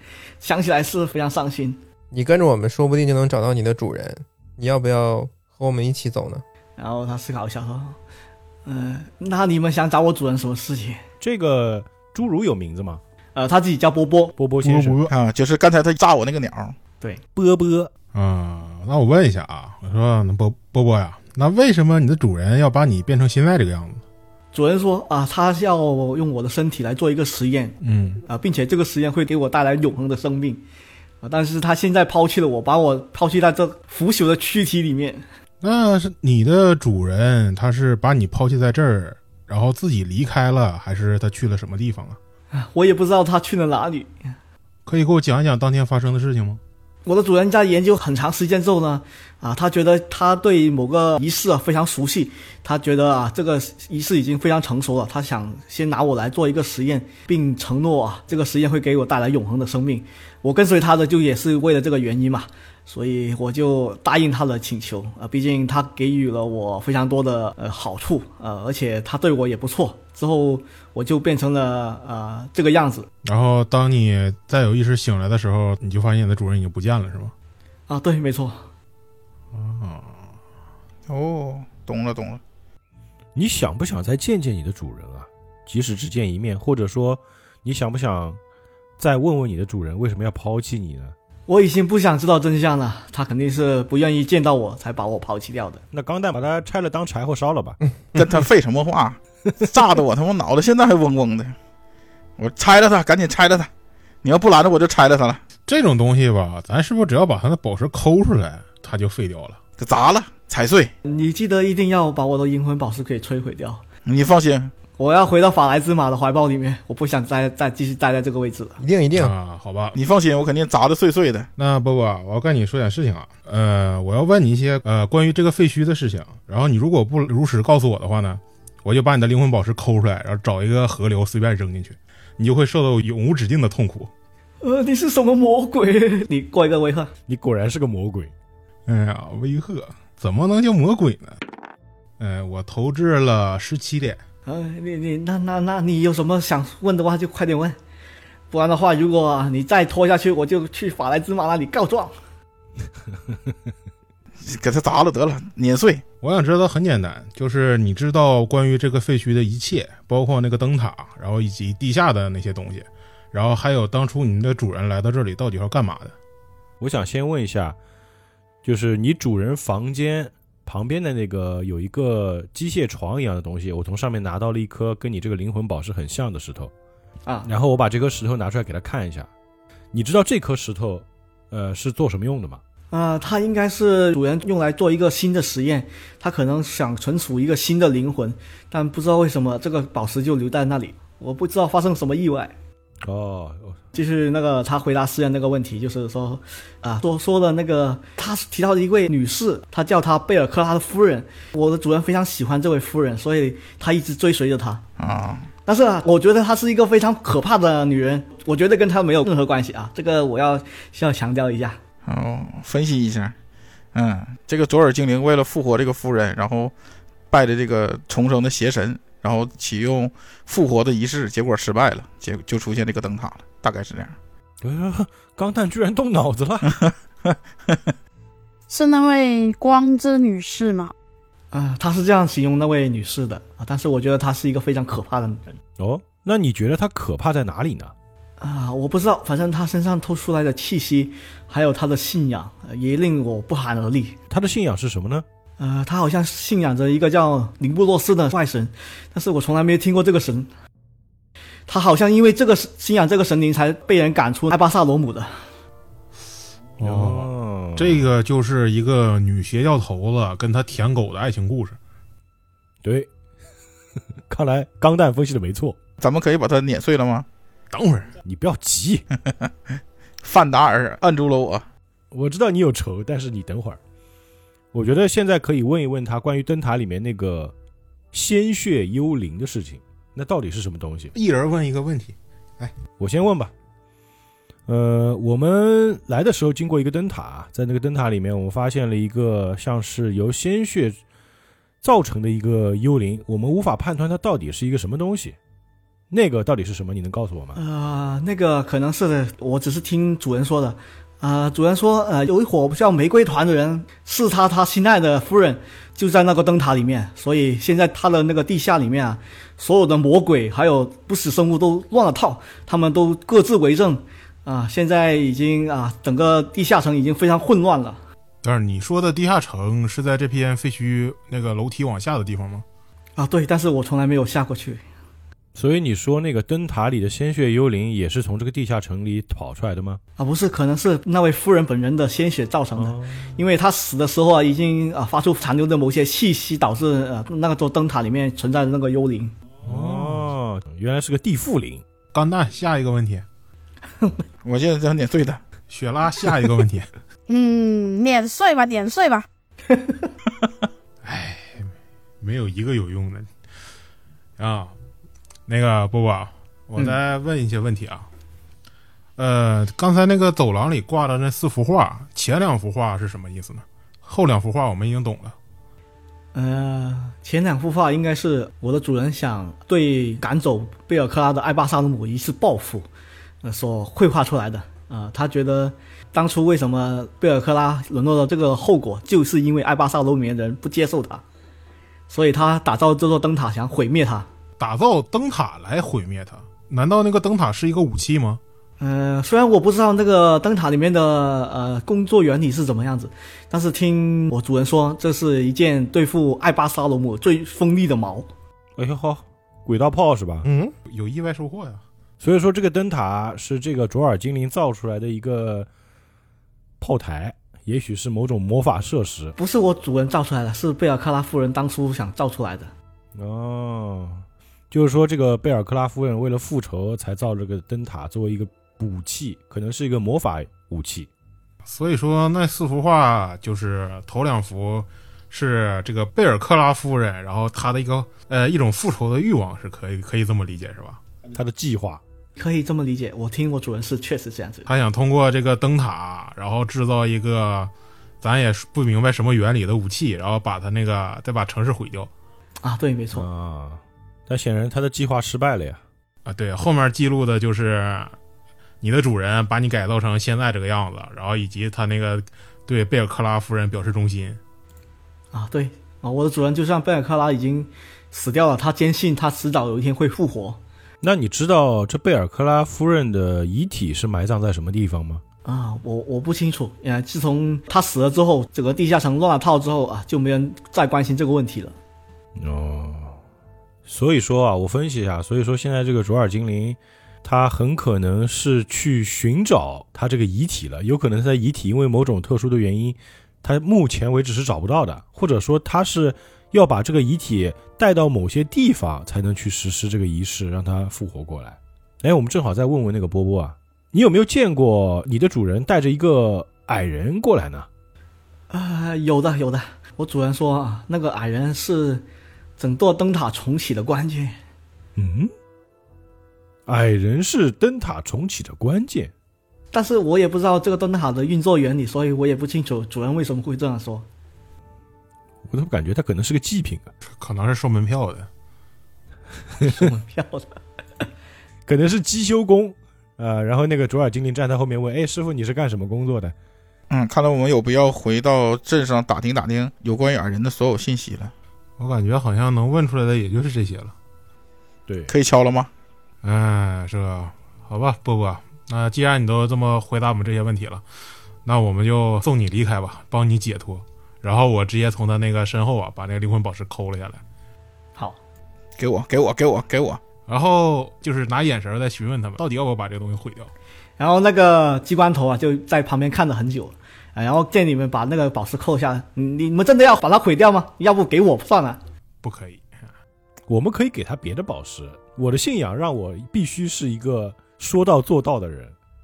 想起来是非常伤心。你跟着我们，说不定就能找到你的主人。你要不要和我们一起走呢？然后他思考一下说：“嗯、那你们想找我主人什么事情这个侏儒有名字吗？？”呃，他自己叫波波，波波先不生，不，啊，就是刚才他炸我那个鸟，波波，嗯，那我问一下啊，我说那波波波呀，那为什么你的主人要把你变成现在这个样子？主人说：“啊、他要用我的身体来做一个实验嗯，啊、并且这个实验会给我带来永恒的生命。啊，但是他现在抛弃了我，把我抛弃在这腐朽的躯体里面。那是你的主人，他是把你抛弃在这儿，然后自己离开了，还是他去了什么地方啊？我也不知道他去了哪里。可以给我讲一讲当天发生的事情吗？我的主人在研究很长时间之后呢，啊，他觉得他对某个仪式啊非常熟悉，他觉得啊这个仪式已经非常成熟了，他想先拿我来做一个实验，并承诺啊这个实验会给我带来永恒的生命。我跟随他的就也是为了这个原因嘛，所以我就答应他的请求啊，毕竟他给予了我非常多的呃好处，呃，而且他对我也不错。之后我就变成了呃这个样子。然后当你再有意识醒来的时候，你就发现你的主人已经不见了，是吗？啊，对，没错。哦，懂了懂了，你想不想再见见你的主人啊？即使只见一面，或者说你想不想再问问你的主人为什么要抛弃你呢？我已经不想知道真相了，他肯定是不愿意见到我才把我抛弃掉的。那钢蛋把它拆了当柴火烧了吧。跟他废什么 话，炸得我他妈脑袋现在还嗡嗡的。我拆了他，赶紧拆了他！你要不拦着我就拆了他了，这种东西吧，咱是不是只要把它的宝石抠出来，它就废掉了？给砸了，踩碎。你记得一定要把我的银魂宝石给摧毁掉。你放心，我要回到法莱兹玛的怀抱里面，我不想再再继续待在这个位置了。一定一定，啊，好吧，你放心，我肯定砸的碎碎的。那波波啊，我要跟你说点事情啊，呃，我要问你一些呃关于这个废墟的事情，然后你如果不如实告诉我的话呢，我就把你的灵魂宝石抠出来，然后找一个河流随便扔进去，你就会受到永无止境的痛苦。呃，你是什么魔鬼？ 你过一个回合。你果然是个魔鬼。哎呀，威吓怎么能叫魔鬼呢？呃，我投掷了十七点，哎，你你那那那你有什么想问的话就快点问，不然的话，如果啊你再拖下去，我就去法莱兹玛那里告状。给他砸了得了，碾碎。我想知道很简单，就是你知道关于这个废墟的一切，包括那个灯塔，然后以及地下的那些东西，然后还有当初你们的主人来到这里到底要干嘛的。我想先问一下，就是你主人房间旁边的那个有一个机械床一样的东西，我从上面拿到了一颗跟你这个灵魂宝石很像的石头，啊，然后我把这颗石头拿出来给他看一下。你知道这颗石头，呃，是做什么用的吗？啊，它应该是主人用来做一个新的实验，他可能想存储一个新的灵魂，但不知道为什么这个宝石就留在那里，我不知道发生什么意外。哦，哦就是那个他回答诗人那个问题，就是说，啊，说说的那个他提到的一位女士，她叫她贝尔克拉的夫人，我的主人非常喜欢这位夫人，所以他一直追随着她。啊，但是啊，我觉得她是一个非常可怕的女人，我觉得跟她没有任何关系啊，这个我要需要强调一下。哦，分析一下，嗯，这个左耳精灵为了复活这个夫人，然后拜的这个重生的邪神，然后启用复活的仪式，结果失败了，结就出现这个灯塔了，大概是这样。哎呀，钢蛋居然动脑子了！是那位光之女士吗？啊，他是这样形容那位女士的啊，但是我觉得她是一个非常可怕的女人哦，那你觉得它可怕在哪里呢？啊，我不知道，反正她身上透出来的气息，还有她的信仰，呃也令我不寒而栗。它的信仰是什么呢？呃，她好像信仰着一个叫宁布洛斯的外神，但是我从来没听过这个神。她好像因为这个神信仰这个神灵，才被人赶出埃巴萨罗姆的。哦，这个就是一个女邪教头子跟她舔狗的爱情故事。对， 看来钢蛋分析的没错。咱们可以把它碾碎了吗？等会儿，你不要急，范达尔按住了我，我知道你有仇，但是你等会儿，我觉得现在可以问一问他关于灯塔里面那个鲜血幽灵的事情，那到底是什么东西？一人问一个问题。我先问吧。呃，我们来的时候经过一个灯塔，在那个灯塔里面，我们发现了一个像是由鲜血造成的一个幽灵，我们无法判断它到底是一个什么东西。那个到底是什么？你能告诉我吗？呃，那个可能是我只是听主人说的。呃，主人说，呃，有一伙叫玫瑰团的人刺杀他心爱的夫人，就在那个灯塔里面，所以现在他的那个地下里面啊，所有的魔鬼还有不死生物都乱了套，他们都各自为政，啊、现在已经啊、整个地下城已经非常混乱了。但是你说的地下城是在这片废墟那个楼梯往下的地方吗？啊，对，但是我从来没有下过去。所以你说那个灯塔里的鲜血幽灵也是从这个地下城里跑出来的吗？啊，不是，可能是那位夫人本人的鲜血造成的，因为她死的时候啊，已经啊发出残留的某些气息，导致呃那个座灯塔里面存在的那个幽灵。 哦，原来是个地缚灵。钢蛋下一个问题，我记得这很点对的，雪拉下一个问题。嗯，碾碎吧，碾碎吧。没有一个有用的啊。那个波波，我再问一些问题啊。呃，刚才那个走廊里挂的那四幅画，前两幅画是什么意思呢？后两幅画我们已经懂了。呃，前两幅画应该是我的主人想对赶走贝尔克拉的艾巴萨姆一次报复，呃，所绘画出来的。啊、他觉得当初为什么贝尔克拉沦落的这个后果，就是因为艾巴萨罗米人不接受他，所以他打造这座灯塔想毁灭他。打造灯塔来毁灭它，难道那个灯塔是一个武器吗？呃，虽然我不知道那个灯塔里面的呃工作原理是怎么样子，但是听我主人说，这是一件对付艾巴沙罗姆最锋利的矛。哎呦呵，轨道炮是吧？嗯，有意外收获呀、所以说这个灯塔是这个卓尔精灵造出来的一个炮台，也许是某种魔法设施。不是我主人造出来的，是贝尔克拉夫人当初想造出来的。哦，就是说这个贝尔克拉夫人为了复仇才造这个灯塔作为一个武器，可能是一个魔法武器。所以说那四幅画就是头两幅是这个贝尔克拉夫人，然后她的一个呃一种复仇的欲望是可以可以这么理解是吧？他的计划可以这么理解，我听我主人是确实这样子。他想通过这个灯塔，然后制造一个咱也不明白什么原理的武器，然后把他那个再把城市毁掉啊，对，没错，啊，但显然他的计划失败了呀。啊。对，后面记录的就是你的主人把你改造成现在这个样子，然后以及他那个对贝尔克拉夫人表示忠心。啊，对啊，我的主人就算贝尔克拉已经死掉了，他坚信他迟早有一天会复活。那你知道这贝尔克拉夫人的遗体是埋葬在什么地方吗？啊，我我不清楚，呃，自从他死了之后，整个地下城乱了套之后啊，就没人再关心这个问题了。哦，所以说啊，我分析一下，所以说现在这个卓尔精灵，他很可能是去寻找他这个遗体了，有可能他的遗体因为某种特殊的原因，他目前为止是找不到的，或者说他是要把这个遗体带到某些地方才能去实施这个仪式，让他复活过来。哎，我们正好再问问那个波波啊，你有没有见过你的主人带着一个矮人过来呢？啊、有的有的，我主人说啊，那个矮人是整座灯塔重启的关键。嗯，矮人是灯塔重启的关键。但是我也不知道这个灯塔的运作原理，所以我也不清楚主人为什么会这样说。我怎么感觉他可能是个祭品啊？可能是收门票的，送门票的，可能是机修工，呃，然后那个卓尔精灵站在后面问：“哎，师傅，你是干什么工作的嗯，看来我们有必要回到镇上打听打听有关于矮人的所有信息了。我感觉好像能问出来的也就是这些了。？”对，可以敲了吗？哎，是吧？好吧，波波，那既然你都这么回答我们这些问题了，那我们就送你离开吧，帮你解脱。然后我直接从他那个身后啊，把那个灵魂宝石抠了下来，好，给我，给我，给我，给我！然后就是拿眼神在询问他们，到底要不要把这个东西毁掉。然后那个机关头啊就在旁边看了很久了，啊然后见你们把那个宝石扣下，你你们真的要把它毁掉吗？要不给我算了。不可以，我们可以给他别的宝石。我的信仰让我必须是一个说到做到的人，